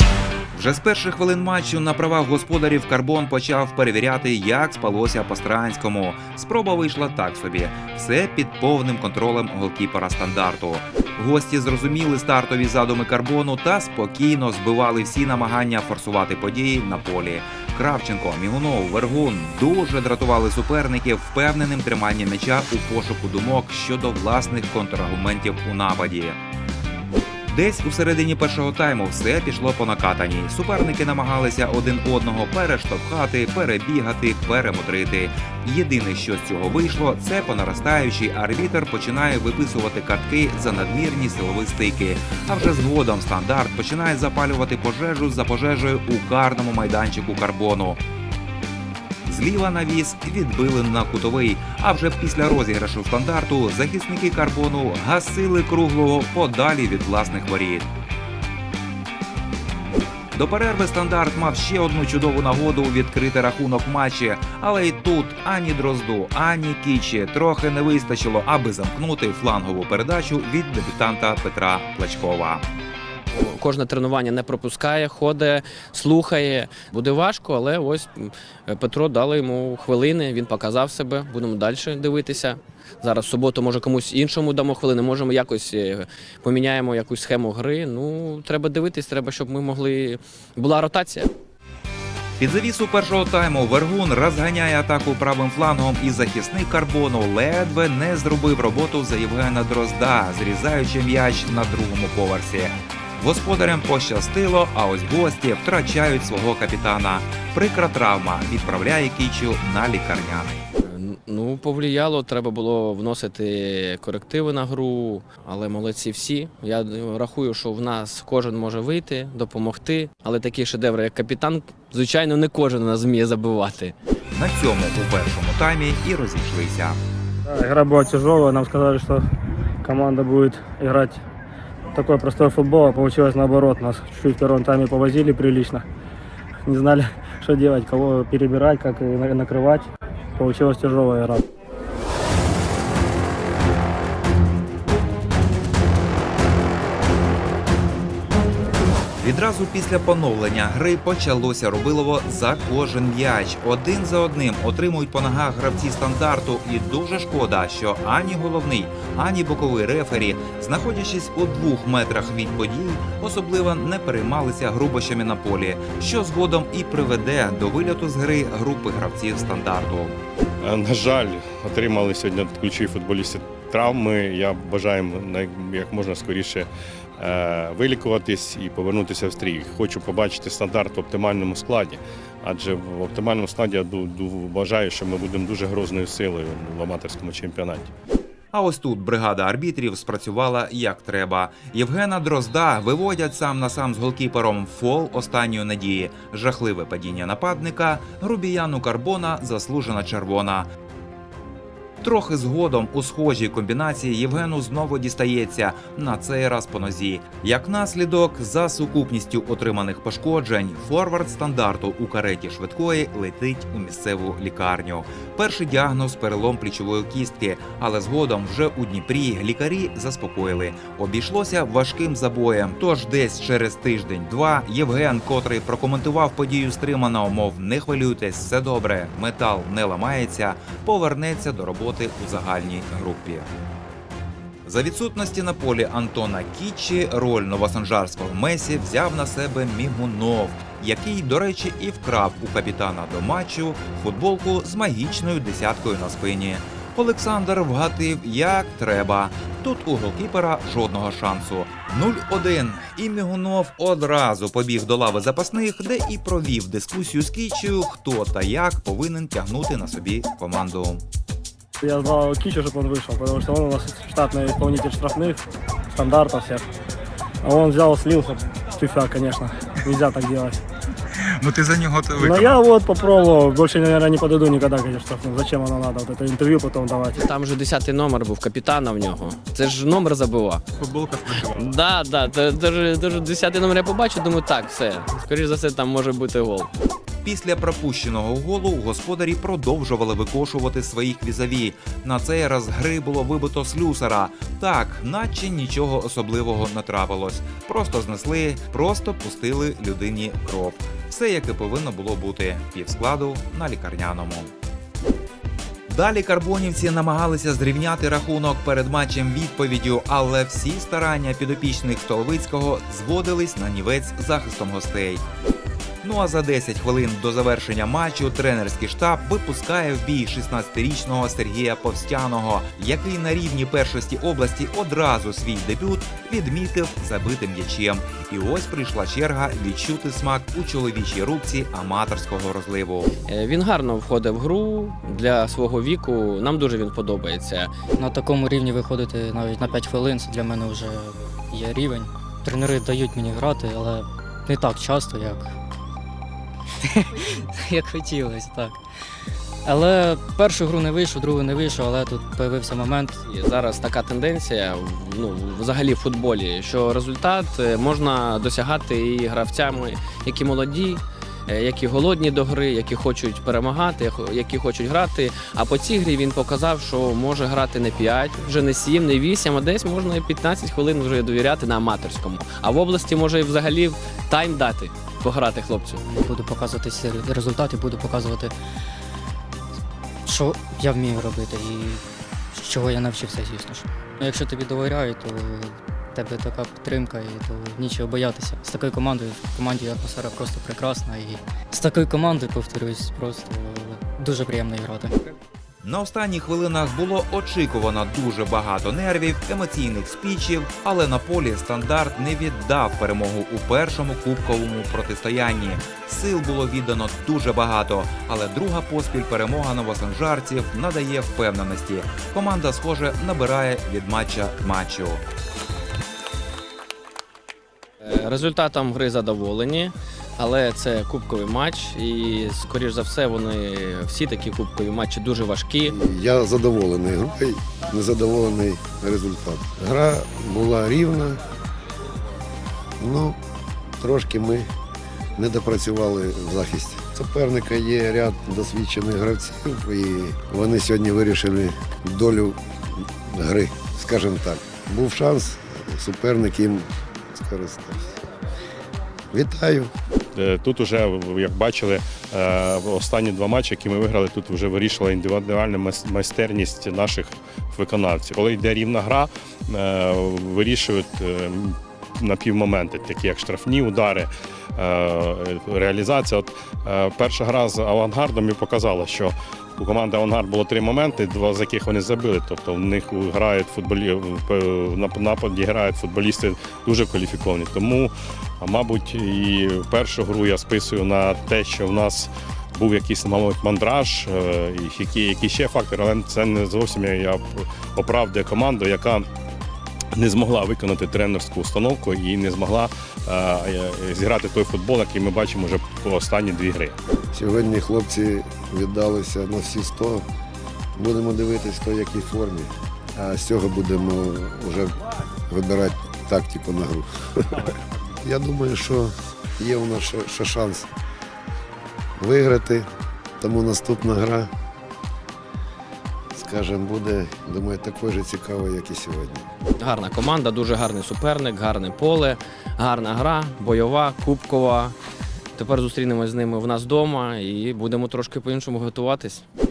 Вже з перших хвилин матчу на правах господарів Карбон почав перевіряти, як спалося по Странському. Спроба вийшла так собі. Все під повним контролем голкіпера стандарту. Гості зрозуміли стартові задуми карбону та спокійно збивали всі намагання форсувати події на полі. Кравченко, Мігунов, Вергун дуже дратували суперників впевненим триманням м'яча у пошуку думок щодо власних контраргументів у нападі. Десь у середині першого тайму все пішло по накатаній. Суперники намагалися один одного перештовхати, перебігати, перемудрити. Єдине, що з цього вийшло, це по наростаючій арбітер починає виписувати картки за надмірні силові стики. А вже згодом стандарт починає запалювати пожежу за пожежею у карному майданчику карбону. Зліва навіс відбили на кутовий. А вже після розіграшу стандарту захисники карбону гасили круглого подалі від власних воріт. До перерви стандарт мав ще одну чудову нагоду відкрити рахунок матчі, але й тут ані дрозду, ані кічі трохи не вистачило, аби замкнути флангову передачу від дебютанта Петра Плачкова. Кожне тренування не пропускає, ходить, слухає. Буде важко, але ось Петро дали йому хвилини. Він показав себе. Будемо далі дивитися. Зараз в суботу, може, комусь іншому дамо хвилини. Можемо якось е, поміняємо якусь схему гри. Ну треба дивитись, треба, щоб ми могли. Була ротація. Під завісу першого тайму Вергун розганяє атаку правим флангом, і захисник карбону ледве не зробив роботу за Євгена Дрозда, зрізаючи м'яч на другому поверсі. Господарям пощастило, а ось гості втрачають свого капітана. Прикра травма відправляє кічу на лікарняний. Ну, повлияло, треба було вносити корективи на гру, але молодці всі. Я рахую, що в нас кожен може вийти, допомогти. Але такі шедеври, як капітан, звичайно, не кожен нас вміє забивати. На цьому у першому таймі і розійшлися. Да, игра была тяжелая, нам сказали, что команда будет играть такой простой футбол, а получилось наоборот. Нас чуть-чуть в первом тайме повозили прилично. Не знали, что делать, кого перебирать, как накрывать. Получилась тяжелая игра. Відразу після поновлення гри почалося робилово за кожен м'яч. Один за одним отримують по ногах гравці стандарту, і дуже шкода, що ані головний, ані боковий рефері, знаходячись у двох метрах від подій, особливо не переймалися грубощами на полі, що згодом і приведе до виляту з гри групи гравців стандарту. Е, На жаль, отримали сьогодні ключові футболісти травми. Я бажаю як можна скоріше вилікуватись і повернутися в стрій. Хочу побачити стандарт в оптимальному складі, адже в оптимальному складі я вважаю, що ми будемо дуже грозною силою в аматорському чемпіонаті. А ось тут бригада арбітрів спрацювала як треба. Євгена Дрозда виводять сам на сам з голкіпером фол останньої надії. Жахливе падіння нападника. Грубіяну Карбона заслужена червона. Трохи згодом у схожій комбінації Євгену знову дістається на цей раз по нозі. Як наслідок, за сукупністю отриманих пошкоджень, форвард стандарту у кареті швидкої летить у місцеву лікарню. Перший діагноз перелом плічової кістки, але згодом вже у Дніпрі лікарі заспокоїли. Обійшлося важким забоєм. Тож десь через тиждень-два Євген, котрий прокоментував подію стримано, мов не хвилюйтесь, все добре, метал не ламається, повернеться до роботи у загальній групі. За відсутності на полі Антона Кічі роль новосанжарського Месі взяв на себе Мігунов, який, до речі, і вкрав у капітана до матчу футболку з магічною десяткою на спині. Олександр вгатив як треба. Тут у голкіпера жодного шансу. 0-1. І Мігунов одразу побіг до лави запасних, де і провів дискусію з Кічею, хто та як повинен тягнути на собі команду. Я звал Кичу, чтобы он вышел, потому что он у нас штатный исполнитель штрафных, стандартов всех. А он взял, слился. Фифа, конечно. Нельзя так делать. Ну ты за него то Но ну, я вот попробовал. Больше, наверное, не подойду никогда, конечно. Ну, зачем оно надо? Вот это интервью потом давать. Там же 10 номер був, капітана в нього. Це ж номер забивав. Футболка спочатку. Да, да. Дуже 10 номер я побачу, думаю, так, все. Скоріше за все, там може бути гол. Після пропущеного голу господарі продовжували викошувати своїх візаві. На цей раз гри було вибито слюсара. Так, наче нічого особливого не трапилось. Просто знесли, просто пустили людині кров. Все як і повинно було бути півскладу на лікарняному. Далі карбонівці намагалися зрівняти рахунок перед матчем відповіддю, але всі старання підопічних Столовицького зводились на нівець захистом гостей. Ну а за 10 хвилин до завершення матчу тренерський штаб випускає в бій 16-річного Сергія Повстяного, який на рівні першості області одразу свій дебют відмітив забитим м'ячем. І ось прийшла черга відчути смак у чоловічій рубці аматорського розливу. Е, Він гарно входить в гру для свого віку. Нам дуже він подобається. На такому рівні виходити навіть на 5 хвилин це для мене вже є рівень. Тренери дають мені грати, але не так часто, як, як хотілося, так. Але першу гру не вийшов, другу не вийшов, але тут з'явився момент. І зараз така тенденція ну, взагалі в футболі, що результат е, можна досягати і гравцями, які молоді, е, які голодні до гри, які хочуть перемагати, які хочуть грати. А по цій грі він показав, що може грати не 5, вже не 7, не 8, а десь можна і 15 хвилин вже довіряти на аматорському. А в області може взагалі тайм дати пограти хлопцю. Буду показувати результати, буду показувати, що я вмію робити і з чого я навчився, звісно ж. Ну, Якщо тобі довіряють, то в тебе така підтримка, і то нічого боятися. З такою командою в команді атмосфера просто прекрасна. І з такою командою, повторюсь, просто дуже приємно грати. На останніх хвилинах було очікувано дуже багато нервів, емоційних спічів, але на полі стандарт не віддав перемогу у першому кубковому протистоянні. Сил було віддано дуже багато, але друга поспіль перемога новосанжарців надає впевненості. Команда, схоже, набирає від матча матчу. Результатом гри задоволені, але це кубковий матч, і скоріш за все, вони всі такі кубкові матчі дуже важкі. Я задоволений грою, незадоволений результат. Гра була рівна, ну трошки ми не допрацювали в захисті. Суперника є ряд досвідчених гравців, і вони сьогодні вирішили долю гри, скажімо так. Був шанс, суперник їм скористався. Вітаю. Е, Тут вже, як бачили, е, останні два матчі, які ми виграли, тут вже вирішила індивідуальна майстерність наших виконавців. Коли йде рівна гра, е, вирішують е, на півмоменти, такі як штрафні удари, е, реалізація. От е, перша гра з авангардом і показала, що у команди Авангард було три моменти, два з яких вони забили. Тобто в них грають футболі нападі грають футболісти дуже кваліфіковані. Тому, мабуть, і першу гру я списую на те, що в нас був якийсь, мабуть, мандраж, е, які ще фактори, але це не зовсім я- оправдую команду, яка не змогла виконати тренерську установку і не змогла е, е, зіграти той футбол, який ми бачимо вже по останні дві гри. Сьогодні хлопці віддалися на всі 100. Будемо дивитись, хто в якій формі. А з цього будемо вже вибирати тактику на гру. Я думаю, що є у нас ще шанс виграти. Тому наступна гра, скажімо, буде, думаю, такою же як і сьогодні. Гарна команда, дуже гарний суперник, гарне поле, гарна гра, бойова, кубкова. Тепер зустрінемось з ними в нас вдома і будемо трошки по-іншому готуватись.